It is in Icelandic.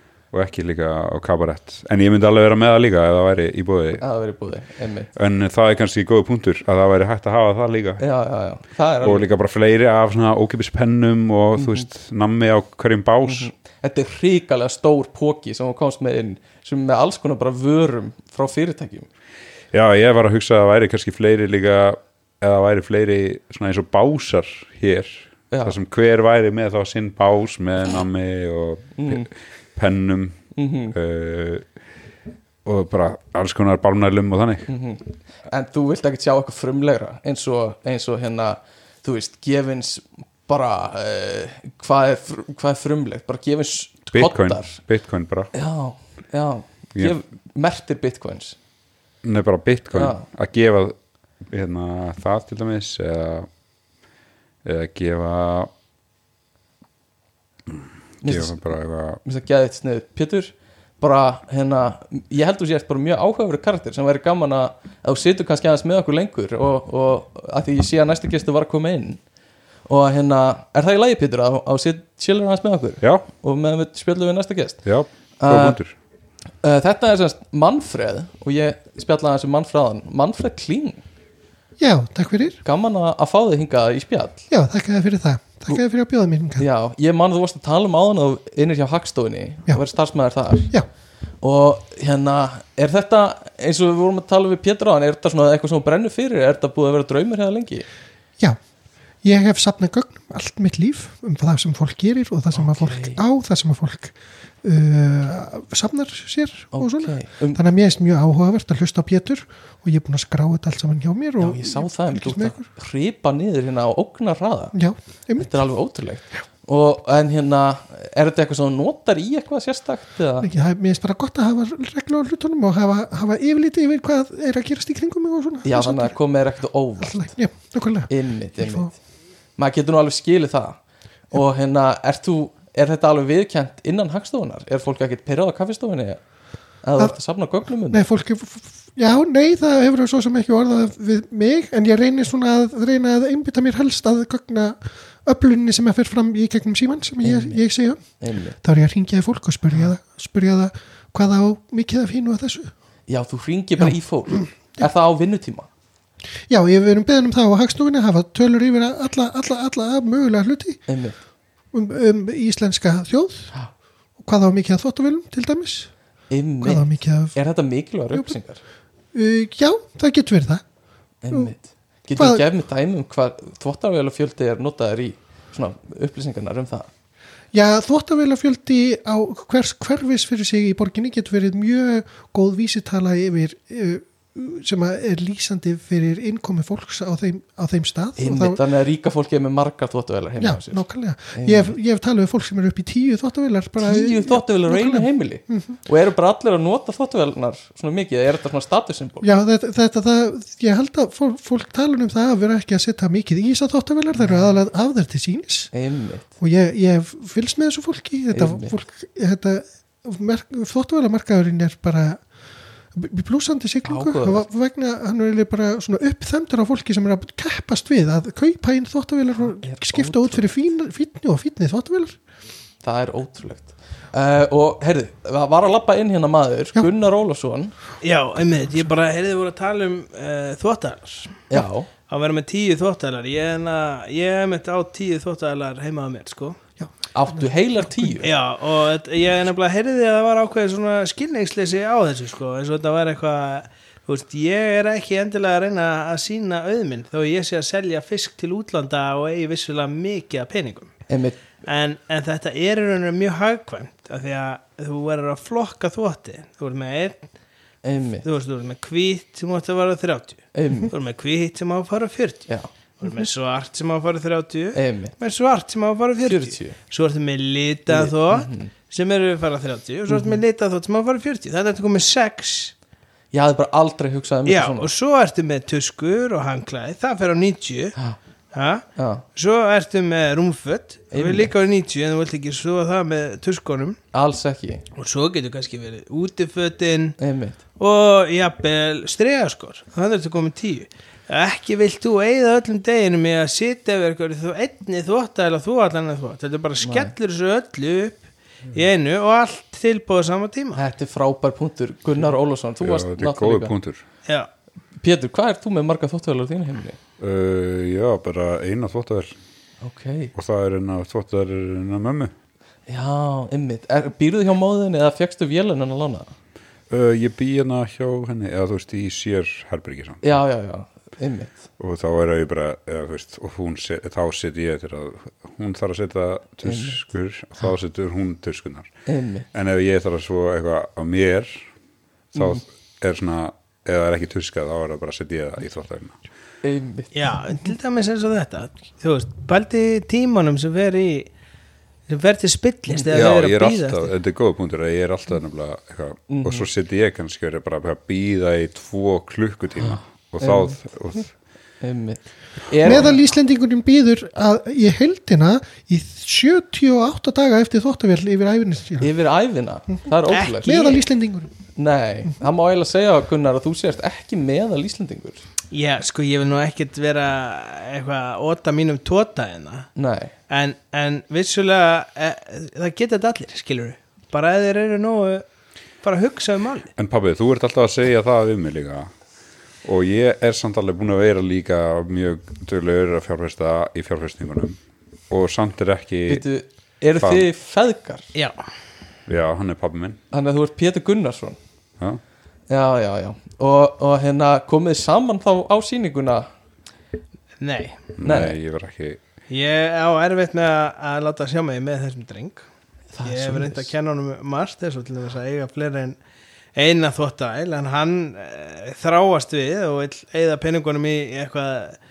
og ekki líka á kabarett en ég myndi alveg vera með það líka ef það væri í bóði það verið búði, einmitt en það er kannski góð punktur að það væri hægt að hafa það líka já, já, já, það er og alveg líka bara fleiri af svona ókipis pennum og Mhm. þú veist, nammi á hverjum bás þetta er hrikalega stór póki sem þú komst með inn sem er með alls konar bara vörum frá fyrirtækjum já, ég var að hugsa að það væri kannski fleiri líka eða væri fleiri svona eins og básar hér, Já. þar sem hver væri með þá sinn bás með nammi og Mm. pe- pennum Mhm. uh, og bara alls konar barnælum og þannig Mhm. en þú vilt ekki sjá eitthvað frumlegra eins og, eins og hérna þú veist, gefins bara uh, hvað, er, fr- hvað er frumlegt bara gefins Bitcoin, koddar Bitcoin bara já, já, Ég- gef, mertir bitcoins Nei, bara bitcoin Já. að gefa hérna, það til dæmis eða, eða gefa Mér gefa bara eitthvað finnst það geðið snið Pétur, bara hérna ég held þú sést bara mjög áhugaveru karakter sem væri gaman að, að þú situr kannski aðeins með okkur lengur og, og að því ég sé að næsti gestu var að koma inn og hérna, er það í lagi Pétur að þú situr chillur aðeins með okkur já, og meðan við spjöldum við næsta gest já, góð Uh, hundur Uh, þetta er semst Manfred og ég spjalla aðeins um Manfreðan Manfred Kling, Já, takk fyrir. gaman að, að fá þig hingað í spjall Já, takk að fyrir það. Takk að fyrir að bjóða mér hingað. Já, ég man að þú varst að tala um áðan að þú innir hjá Hagstofunni Já. og verið starfsmæður þar Já, og hérna, er þetta eins og við vorum að tala við Pétur áðan, er þetta svona eitthvað sem þú brennur fyrir, er þetta búið að vera draumur hérna lengi? já. Ég hef sapnað gögnum allt mitt líf um það sem fólk gerir og það sem að fólk á, það sem að fólk uh, sapnar sér og svona. um, Þannig að mér er mjög áhugavert að hlusta á Pétur og ég er búin að skrá þetta allt saman hjá mér. Já, Og ég sá það um, fylgist þú með ert að hripa niður hérna á ógnar hraða Já, einmitt. Þetta er alveg ótrúlegt og, En hérna, er þetta eitthvað sem þú notar í eitthvað sérstakt? eða? Ekki, það er, mér finnst bara gott að hafa regla á hlutunum og hafa, hafa yfirliti yfir hvað er að gerast í kringum mig og svona. Já, þannig að komið er ekkert óvart Alltaf, já, nokkulega. Einmitt, Ég einmitt Maður getur nú alveg skilið það Og hérna, er, þú, er þetta alveg viðkjent innan hagstofunar? Er fólk ekkert pyrrað á kaffistofunni? Að þú Það- ert að safna gögnum um Nei, fólk Já, nei, það hefur svo sem ekki orðað við mig, en ég reynir svona að reyna að einbytta mér helst að gögna öflunni sem að fer fram í gegnum síman sem ég, ég segja. Einmitt. Þá er ég að ringjaði fólk og spurja það, spurja það hvað á mikið af hínu að þessu. Já, þú hringir bara í fólk Er það á vinnutíma? Já, ég hef verið beðin um það á hagstofunni að hafa tölur yfir alla, alla, alla mögulega hluti Einmitt um, um íslenska þjóð og hvað á mikið af þóttavélum til dæmis, hvað á Einmitt mikið af... Er þetta mikilvægur upplýsingar? Uh, já, það getur verið það. Einmitt Getur þú Hvað- gefið mér dæmi um hvað þvottarvélafjöldi er notaður í svona upplýsingarnar um það? Já, þvóttavélafjöldi á hvers hverfis fyrir sig í borginni getur verið mjög góð vísitala yfir eh, sem að er lýsandi fyrir innkomi fólks á þeim, á þeim stað og Einmitt, þannig að ríka fólki er með margar þvottavélar Já, heima á sér nákvæmlega. Ég hef, ég hef talað við fólk sem eru upp í tíu þvóttavélar. tíu þóttavélar á einu heimili og eru bara allir að nota þóttavélarnar svona mikið, eða er þetta svona statussymbol Já, þetta, þetta það, ég held að fólk, fólk tala um það að vera ekki að setja mikið í þessar þvóttavélar, það eru aðalega af þær til sínis einmitt, og ég, ég hef fylgst með þessu fólki þetta Einmitt. fólk, þetta þóttuvælamarkaðurinn er bara blúsandi siglingu Áhugavert. og vegna hann er eiginlega bara svona uppþemdur á fólki sem er að keppast við að kaupa inn þóttuvælar og Það er skipta út fyrir fín- fínni og fínni þóttuvælar það er ótrúlegt uh, og heyrðu, það var að labba inn hérna maður Já. Gunnar Ólafsson Já, einmitt, ég bara heyrði voru að tala um uh, þvóttalar já, að vera með tíu þvóttalar ég, er na- ég er einmitt á tíu þvóttalar heima að mér, sko áttu heilar tíu Já, og þetta- ég er nefnilega heyrði að það var ákveðið svona skilningsleysi á þessu, sko eins og þetta var eitthvað þú veist, ég er ekki endilega að reyna að sína auðminn þó ég sé að selja fisk til útlanda og eigi vissulega mikið af peningum einmitt, en, en þetta er í rauninu mjög hagkvæmt af því að þú verður að flokka þvótti þú verður með einn einmitt, þú veist, þú erum með hvít sem átt að vara 30 þú einmitt erum með hvít sem á að fara 40 já, þú Mhm. erum með svart sem á að fara 30 einmitt, með svart sem á að fara 40, 40 svo ertu með litað Mhm. þó sem eru að fara 30 og svo ertu með litað þó sem á að fara 40 þannig að þetta komið 6 ég hafði bara aldrei hugsað um Já, þetta og svona svo ertu með tuskur og hanglaði, það fer á 90 Já. ha? Já, Svo ertu með rúmfött það Einmitt. er líka á 90 en þú vilt ekki svo það með tuskunum alls ekki, og svo getur kannski verið útifötin einmitt og jafnvel stregaskor þannig ertu komið 10 ekki vilt þú eigða öllum deginum í að sitja yfir eitthvað þú einni þvótt eða þú allan að þvótt þetta bara skellur þessu öllu upp í einu og allt tilbúið á sama tíma Þetta er frábær punktur, Gunnar Ólafsson Þú Já, varst þetta er góður náttúrulega líka punktur já, Pétur, hvað er þú með marga þóttuvelar á þínu heimili? uh, Já, bara eina þvóttavel Ok, og það er eina þvóttavel eina mömmu já, einmitt er, Býrðu hjá móðinni eða fjekkstu vélunin að lána? uh, Ég bý hérna hjá henni eða þú veist, í sér herbyrgi samt Já, já, já, einmitt og þá er ég bara, eða, þú veist, og hún set, þá seti ég eftir að hún þarf að setja tuskur og þá setur hún tuskunar Einmitt, en ef ég þarf að svo eitthvað á mér þá er svona eða það er ekki tuska þá er það bara að setja ég það í þvóttavelina einmitt já, til dæmis eins og þetta þú veist, baldi tímanum sem fer í sem fer til spillist Já, ég eða það er er að býða alltaf, þetta er góð punktur að ég er alltaf nefnilega eitthvað og svo seti ég kannski verið bara að býða í tvo klukkutíma og þá og, Einmitt. Er, Er... Meðal Íslendingunum býður að ég heldina í 78 daga eftir þóttavél yfir æfinni sína. Yfir æfina, það er ótrúlegt Ekki. Meðal Íslendingunum. Nei, það má eiginlega segja Gunnar að þú sést ekki meðal Íslendingur Já, sko, ég vil nú ekkert vera eitthvað að óta mínum tóta hérna Nei, en, en vissulega e, það geta þetta allir, skilur við bara eða þeir eru nógu bara að hugsa um málið En pabbi, þú ert alltaf að segja það við mig líka og ég er samt alveg búin að vera líka mjög dögulegur að fjárfesta í fjárfestingunum og samt er ekki veitu, eru Hvað? þið feðgar? Já, Já, hann er pabbi minn Þannig að þú ert Pétur Gunnarsson Já, Já, já, já Og, og hérna komið þið saman þá á sýninguna nei Nei. nei, ég var ekki ég á erfitt með að, að láta sjá mig með þessum dreng Það er ég hef svoleiðis. reynd að kenna honum master svo til þess að eiga fleiri en eina þvóttæl en hann e, þráast við og vill eigða peningunum í eitthvað,